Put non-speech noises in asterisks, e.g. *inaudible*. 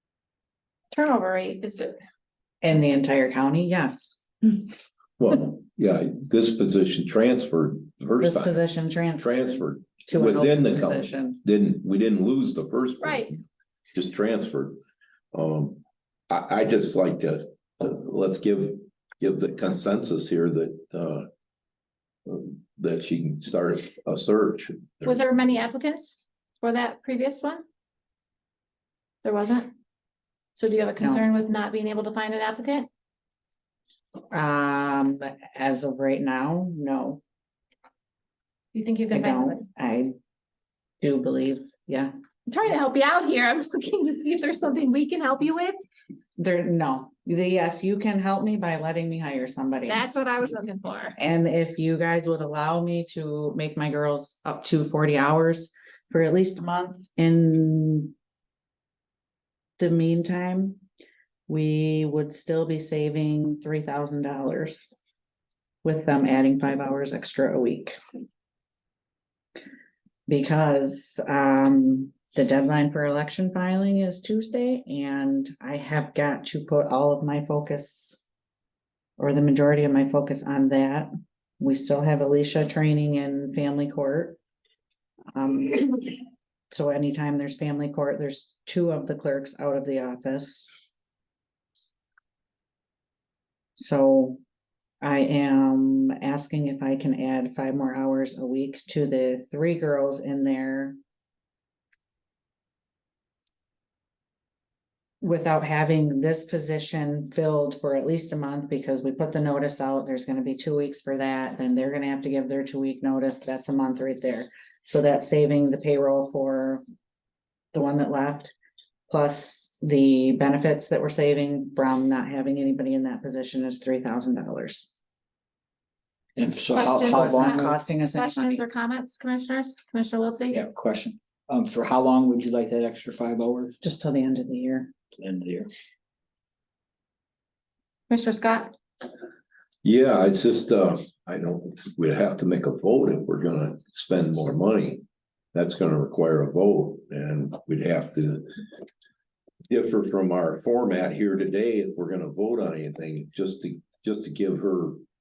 turnover rate, is it? In the entire county, yes. Well, yeah, this position transferred the This first time, position transferred. transferred. to an within open the county. position. didn't, we didn't lose the first. one, Right. Just transferred. Um, I, I just like to, uh, let's give, give the consensus here that, uh. That she can start a search. Was there many applicants for that previous one? There wasn't? So do you have a concern with not being able to find an applicant? Um, as of right now, no. You think you I can find one? don't, I do believe, yeah, I'm trying to help you out here. I'm *laughs* looking to see if there's something we can help you with. there, no, the, yes, you can help me by letting me hire somebody. That's what I was looking for. And if you guys would allow me to make my girls up to forty hours for at least a month in the meantime, we would still be saving three thousand dollars with them adding five hours extra a week. Because um, the deadline for election filing is Tuesday and I have got to put all of my focus or the majority of my focus on that. We still have Alicia training in family court. Um, so anytime there's family court, there's two of the clerks out of the office. So I am asking if I can add five more hours a week to the three girls in there. Without having this position filled for at least a month, because we put the notice out, there's gonna be two weeks for that, then they're gonna have to give their two-week notice, that's a month right there. So that's saving the payroll for the one that left, plus the benefits that we're saving from not having anybody in that position is three thousand dollars. And so how, Questions how or long, something? Costing us. any money. Questions or comments, commissioners? Commissioner Wiltie? yeah, question. Um, for how long would you like that extra five hours Just till the end of the year. to the end of the year? Commissioner Scott? Yeah, it's just, uh, I don't, we'd have to make a vote if we're gonna spend more money. That's gonna require a vote and we'd have to. Differ from our format here today, if we're gonna vote on anything, just to, just to give her